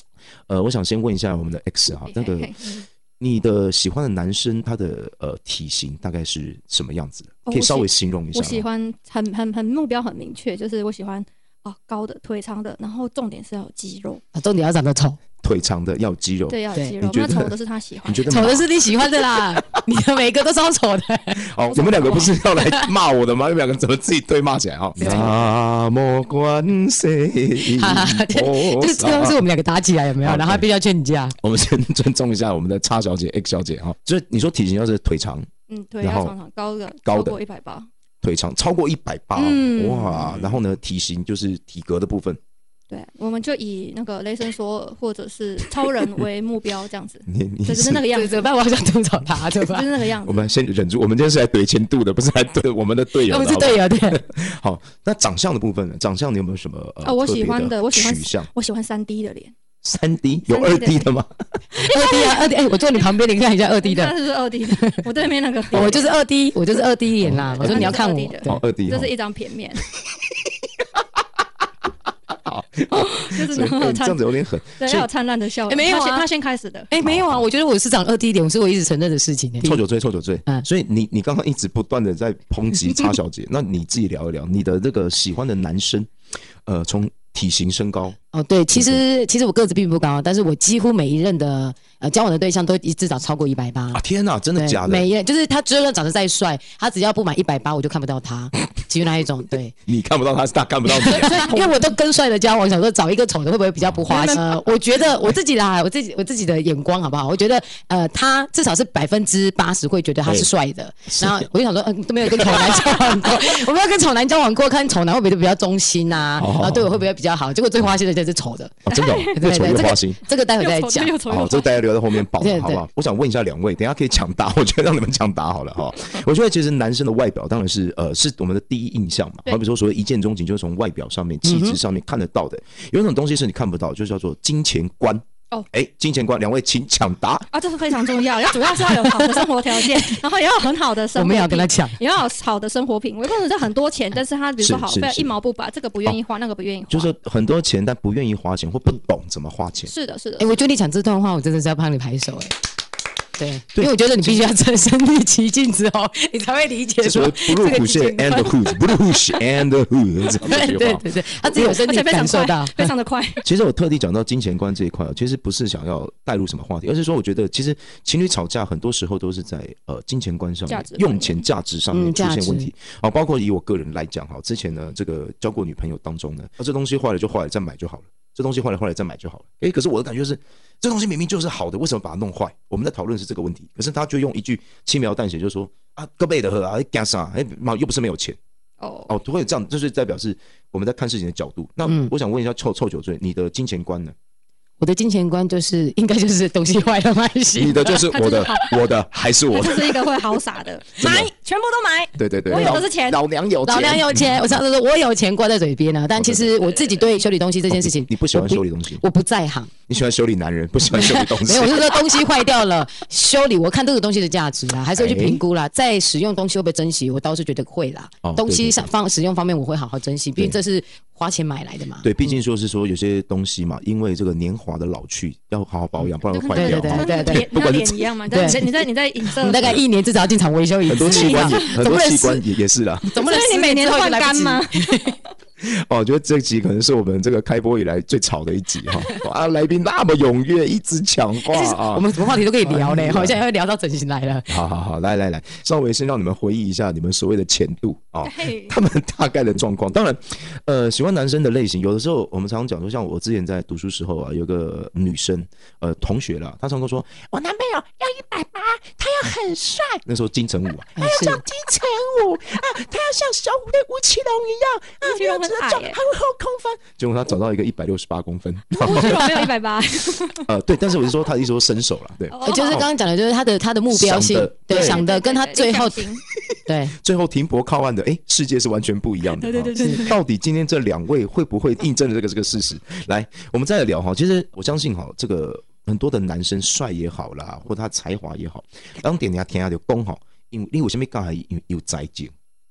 呃，我想先问一下我们的 X 啊，那个嘿嘿你的喜欢的男生他的呃体型大概是什么样子的？哦可以我稍喜微形容一下我吗。喜欢很很很目标很明确，就是我喜欢哦高的腿长的，然后重点是要有肌肉，啊重点要长得丑，腿长的，要有肌肉。对，要有对肌哦你肉。觉那得丑的是他喜欢你觉得 的，丑的是你喜欢的 啦，你的每一个都超丑的。好， 你们两个不是要来骂我的吗？你们两个怎么自己对骂起 来啊？对那么关 系哈哈，就就这样是我们两个打起来有没有？啊好然后他必须要劝你架。我们先尊重一下我们的叉小姐、X 小姐哈。就是你说体型要是腿长，嗯，腿然要后长长高的，高超的过一百八，腿长超过一百八，哦嗯哇！然后呢，体型就是体格的部分，，对，我们就以那个雷神索尔或者是超人为目标这样子 你你对就是是那。个样对，子，怎么办？我好想吐槽他，对就吧是？那个样我子。们先忍住，我们今天是来怼前度的，不是来怼我们的队友我 的。们哦好不是好队友，对。好，那长相的部分呢，长相你有没有什么呃啊我特别喜欢的的我喜欢取向？我喜欢三 D 的脸，三 D 有二 3D 的 D 的吗？二 D 啊，二 D，哎、我坐你旁边，你看一下二 D 他的，是二 D 的，我对面那个我就是二 D，我就是二 D 脸啦。我说你要看我， 2D 的哦对，二 D 就哈是一张平面。 好， 就是所以然后哎有这灿样子有点狠。对所以要有灿烂的笑容。哎没有啊他先他先开始的，哎、没有哦啊，我觉得我是长二 D 脸，是我一直承认的事情、欸。臭酒醉，臭酒醉。嗯所以你你刚刚一直不断的在抨 击叉小姐，那你自己聊一聊你的这个喜欢的男生，呃，从体型、身高，哦，对，其实嗯其实我个子并不高，但是我几乎每一任的呃交往的对象都一至少超过一百八啊，。天哪，真的嗯对假每的？一任就是他，就算长得再帅，他只要不满一百八，我就看不到 他，只有那一种。对，你看不到他，是他看不到你。 所以因为我都跟帅的交往，想说找一个丑的会不会比较不花心？呃，我觉得我自己啦， 我自己我自己的眼光好不好？我觉得呃，他至少是百分之八十会觉得他是帅的。然后我就想说，嗯、都没有跟丑男交 往过，我没有跟丑男交往过，看丑男会不会比较忠心啊？哦然后对我会不会比较好？结果最花心的就是 丑的，哦，真的哦，越丑对越这个花心。 这个待会再又丑讲又。丑又好，丑这个大家留在后面保对对好不好？我想问一下两位，等一下可以抢答，我 觉得让你们抢答好了哈。我觉得其实男生的外表当然是呃是我们的第一印象嘛，对好比说所谓一见钟情，就是从外表上面、嗯气质上面看得到的。有一种东西是你看不到，就叫做金钱观。哦哎，金钱观，两位请抢答。啊，这是非常重要，要主要是要有好的生活 条件，然后也要有很好的生我活们品也要跟他抢。也要有好的生活品味，不能是很多钱，但是他比如说是好是费是哦一毛不拔，这个不愿意花，那个不愿意花，就是很多钱，但不愿意花钱或不懂怎么花钱。是的，是的哎、，我觉得你讲这段话，我真的是要帮你拍手哎、对，对因为我觉得你必须要真身临其境之后， 你才会理这解是说不入虎穴这个 and the 地 who，不入虎穴 and the who 这样的对一句对话。对对，他哎自己有身而体且非常感受快到，嗯非常 的快。其实我特地讲到金钱观这一块啊，其实不是想要带入什么话题，而是说我觉得其实情侣吵架很多时候都是在呃金钱观上面价值、观用钱价值上面嗯出价现问值题。好，包括以我个人来讲哈，之前呢这个交过女朋友当中呢，啊这东西坏了就坏了，再买就好了。这东西坏了，坏了再买就好了。诶，可是我的感觉是，这东西明明就是好的，为什么把它弄坏？我们在讨论是这个问题，可是他就用一句轻描淡写就说啊，各辈的喝啊，干啥？哎，妈又不是没有钱。哦，哦，会有这样，就是代表是我们在看事情的角度。那嗯我想问一下臭臭酒醉，你的金钱观 呢？我的金钱观就是应该就是东西坏了卖你新，的就是我 的，我的还是我他的，就是一个会好傻的， 真的买全部都买。对对对，我有的老是钱老娘有 老娘有钱，我常常说我有钱挂在嘴边啊，但其实我自己对修理东西这这件事情，你不喜欢我不修理东西，我不在行，你喜欢修理男人，不喜欢修理东西。没有，我是说东西坏掉了，修理我看这个东西的价值啊，还是会去评估啦。在使用东西会不会珍惜，我倒是觉得会啦。哦东对对西对上方使用方面我会好好珍惜，毕竟这是花钱买来的嘛。对，毕竟说是说有些东西嘛，因为这个年华的老去，要好好保养，不然就会跟坏那掉个啊。对对对就跟 那个脸对不那管是脸一样嘛，你对在你在你在影 射，你大概一年至少要进厂维修一很多次，啊器官也，很总多不能器十官也也是啦。总不所能以你十每年之都后换就来不肝及吗？？ 哦，我觉得这集可能是我们这个开播以来最吵的一集哈。啊，来宾那么踊跃，一直讲话哎其实啊。我们什么话题都可以聊哎呢，呀好像要聊到整形来了。好好好，来来来，稍微先让你们回忆一下你们所谓的前度啊、嘿他们大概的状况。当然，呃，喜欢男生的类型，有的时候我们常常讲说，像我之前在读书时候啊，有个女生，呃，同学啦，她常常说，我男朋友要一百八，他要很帅，那时候金城武啊，哎是金城武啊，他要像小虎队吴奇隆一样啊，吴奇隆很矮要耶会后空翻，结果他找到一个一百六十八公分，然后我没有一百八，呃，对，但是我是说他一直说伸手了，对，呃就是刚刚讲的，就是他的他的目标想性的，对，对想的跟他最后对对对理想型对最后停泊靠岸的，哎，世界是完全不一样的。对对对啊对是到底今天这两位会不会印证了这个这个事实？来，我们再来聊哈。其实我相信哈，这个很多的男生帅也好啦，或他才华也好，当点下天下就攻哈，因为因为我前面刚才有有宅景